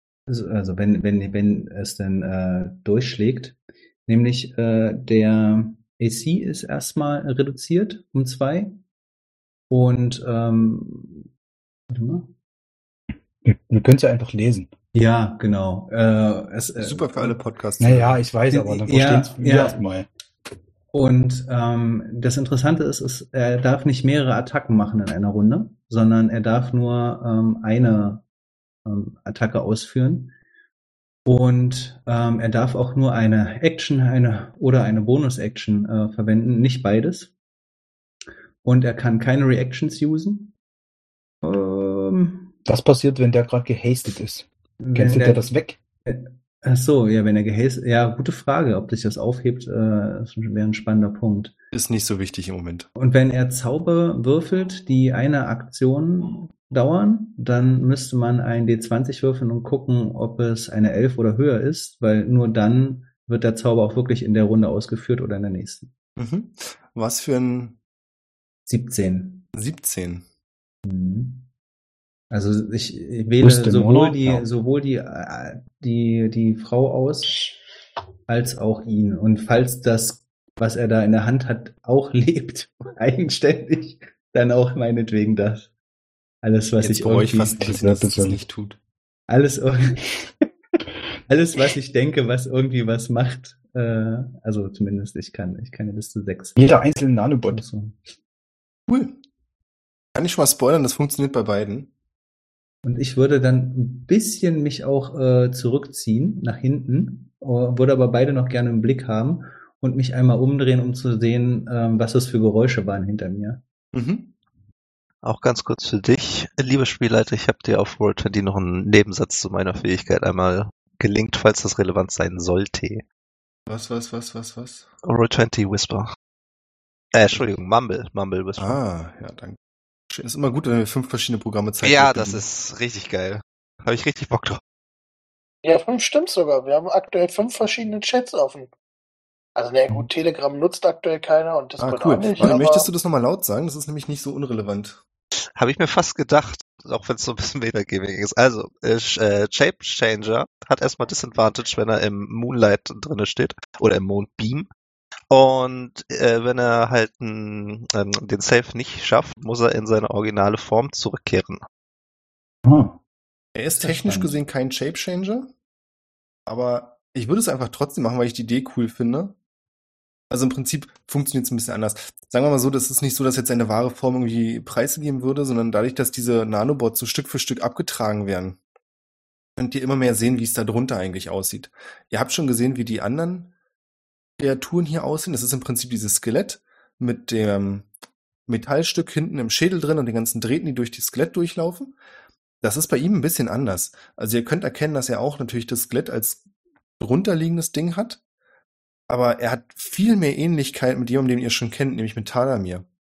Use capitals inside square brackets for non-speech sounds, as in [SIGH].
Also, also wenn, wenn, wenn es denn äh, durchschlägt. Nämlich äh, der AC ist erstmal reduziert um zwei. Und ähm, warte mal. Wir, wir können es ja einfach lesen. Ja, genau. Äh, es, äh, Super für alle Podcasts. Naja, ich weiß, aber dann Ja, verstehen wir ja. erstmal. Und ähm, das Interessante ist, ist, er darf nicht mehrere Attacken machen in einer Runde, sondern er darf nur ähm, eine ähm, Attacke ausführen. Und ähm, er darf auch nur eine Action eine oder eine Bonus-Action äh, verwenden, nicht beides. Und er kann keine Reactions usen. Ähm, Was passiert, wenn der gerade gehastet ist? Cancelt der- der das weg? Ach so, ja, wenn er gehastet, ja, gute Frage, ob sich das aufhebt, äh, wäre ein spannender Punkt. Ist nicht so wichtig im Moment. Und wenn er Zauber würfelt, die eine Aktion dauern, dann müsste man ein D20 würfeln und gucken, ob es eine 11 oder höher ist, weil nur dann wird der Zauber auch wirklich in der Runde ausgeführt oder in der nächsten. Mhm. Was für ein 17. 17? Mhm. Also ich, wähle sowohl die, Ja. sowohl die, die, die Frau aus, als auch ihn. Und falls das, was er da in der Hand hat, auch [LAUGHS] lebt, eigenständig, dann auch meinetwegen das. Alles, was Jetzt ich irgendwie, fast bisschen, dass das nicht tut. alles, [LAUGHS] [LAUGHS] alles, was ich denke, was irgendwie was macht, äh, also zumindest ich kann, ich kann ja bis zu sechs. Jeder einzelne Nanobot. Cool. Kann ich schon mal spoilern, das funktioniert bei beiden. Und ich würde dann ein bisschen mich auch äh, zurückziehen nach hinten, äh, würde aber beide noch gerne im Blick haben und mich einmal umdrehen, um zu sehen, ähm, was das für Geräusche waren hinter mir. Mhm. Auch ganz kurz für dich, liebe Spielleiter, ich habe dir auf Roll20 noch einen Nebensatz zu meiner Fähigkeit einmal gelinkt, falls das relevant sein sollte. Was, was, was, was, was? Roll20 Whisper. Äh, Entschuldigung, Mumble, Mumble Whisper. Ah, ja, danke. Ist immer gut, wenn wir fünf verschiedene Programme zeigen. ja, das ist richtig geil. Habe ich richtig Bock drauf. Ja, fünf stimmt sogar. Wir haben aktuell fünf verschiedene Chats offen. Also, na gut, Telegram nutzt aktuell keiner und Ah, Discord cool. auch nicht. Warte, aber möchtest du das nochmal laut sagen? Das ist nämlich nicht so unrelevant. Habe ich mir fast gedacht, auch wenn es so ein bisschen Metagaming ist. Also, äh, äh, Shape Changer hat erstmal Disadvantage, wenn er im Moonlight drinne steht oder im Mondbeam. Und äh, wenn er halt n, ähm, den Save nicht schafft, muss er in seine originale Form zurückkehren. Ah. Er ist technisch spannend. gesehen kein Shapechanger, aber ich würde es einfach trotzdem machen, weil ich die Idee cool finde. Also im Prinzip funktioniert es ein bisschen anders. Sagen wir mal so, das ist nicht so, dass jetzt seine wahre Form irgendwie preisgegeben würde, sondern dadurch, dass diese Nanobots so Stück für Stück abgetragen werden, könnt ihr immer mehr sehen, wie es da drunter eigentlich aussieht. Ihr habt schon gesehen, wie die anderen Kreaturen hier aussehen. Das ist im Prinzip dieses Skelett mit dem Metallstück hinten im Schädel drin und den ganzen Drähten, die durch das Skelett durchlaufen. Das ist bei ihm ein bisschen anders. Also ihr könnt erkennen, dass er auch natürlich das Skelett als drunterliegendes Ding hat. Aber er hat viel mehr Ähnlichkeit mit jemandem, den ihr schon kennt, nämlich mit Talamir.